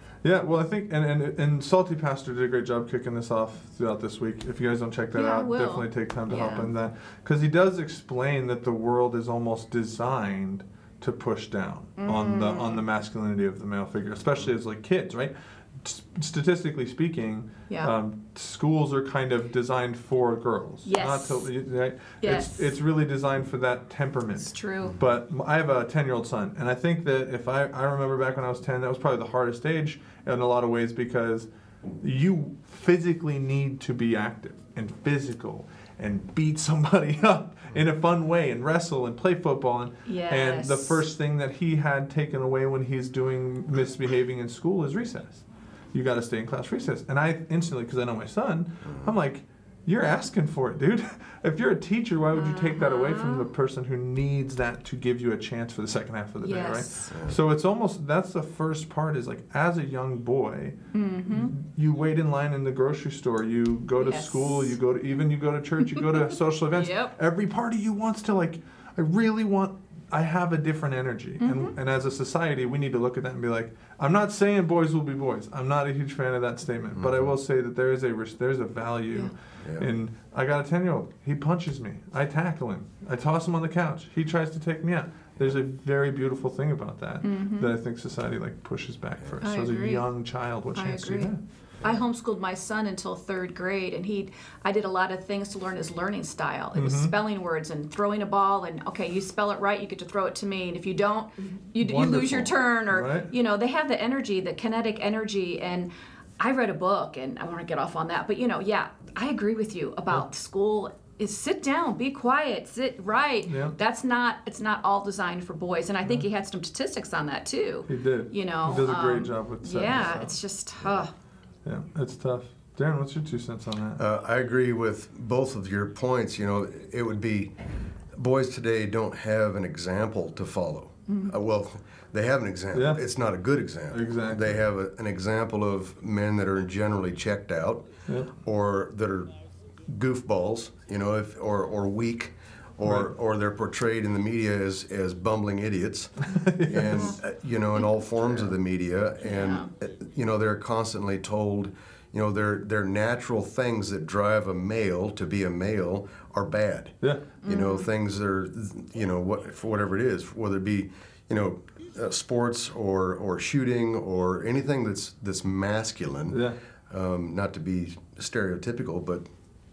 Yeah, well, I think and, and and Salty Pastor did a great job kicking this off throughout this week. If you guys don't check that Yeah, out, definitely take time to help Yeah. in that because he does explain that the world is almost designed to push down on the on Mm. the masculinity of the male figure, especially as like kids, right? Statistically speaking, Yeah. um, schools are kind of designed for girls. Yes. Not to, right? Yes. It's it's really designed for that temperament. It's true. But I have a 10 year old son, and I think that if I, I remember back when I was 10, that was probably the hardest age in a lot of ways because you physically need to be active and physical and beat somebody up in a fun way and wrestle and play football. And, and the first thing that he had taken away when he's doing misbehaving in school is recess. You got to stay in class recess. And I instantly, because I know my son, I'm like, you're asking for it, dude. if you're a teacher, why would you take that away from the Uh-huh. person who needs that to give you a chance for the second half of the Yes. day, right? So it's almost that's the first part is like as a young boy, you wait in line in the grocery store, you go to Yes. school, you go to even you go to church, you go to social events. Yep. Every part of you wants to like, I really want. I have a different energy, and, mm-hmm. and as a society, we need to look at that and be like, I'm not saying boys will be boys. I'm not a huge fan of that statement, but I mm-hmm. will say that there is a res- there's a value Yeah. in. I got a ten year old. He punches me. I tackle him. I toss him on the couch. He tries to take me out. There's a very beautiful thing about that mm-hmm. that I think society like pushes back first. I so as a young child, what I chance do you have? I homeschooled my son until third grade, and he, I did a lot of things to learn his learning style. It was Mm-hmm. spelling words and throwing a ball, and okay, you spell it right, you get to throw it to me, and if you don't, you, you lose your turn, or Right. you know, they have the energy, the kinetic energy, and I read a book, and I want to get off on that, but you know, yeah, I agree with you about school. Is sit down, be quiet, sit right. Yeah. That's not. It's not all designed for boys, and I think he had some statistics on that too. He did. You know, he does a great um, job with Yeah, it's just. Uh, yeah, it's tough. Darren, what's your two cents on that? Uh, I agree with both of your points. You know, it would be boys today don't have an example to follow. Uh, well, they have an example. Yeah. It's not a good example. Exactly. They have a, an example of men that are generally checked out, Yeah. or that are goofballs, you know, if or or weak. Or, Right. or they're portrayed in the media as, as bumbling idiots, and uh, you know in all forms of the media, and uh, you know they're constantly told, you know their their natural things that drive a male to be a male are bad. Yeah. You know, things that are, you know, what for whatever it is, whether it be, you know, uh, sports or or shooting or anything that's that's masculine. Yeah. Um, not to be stereotypical, but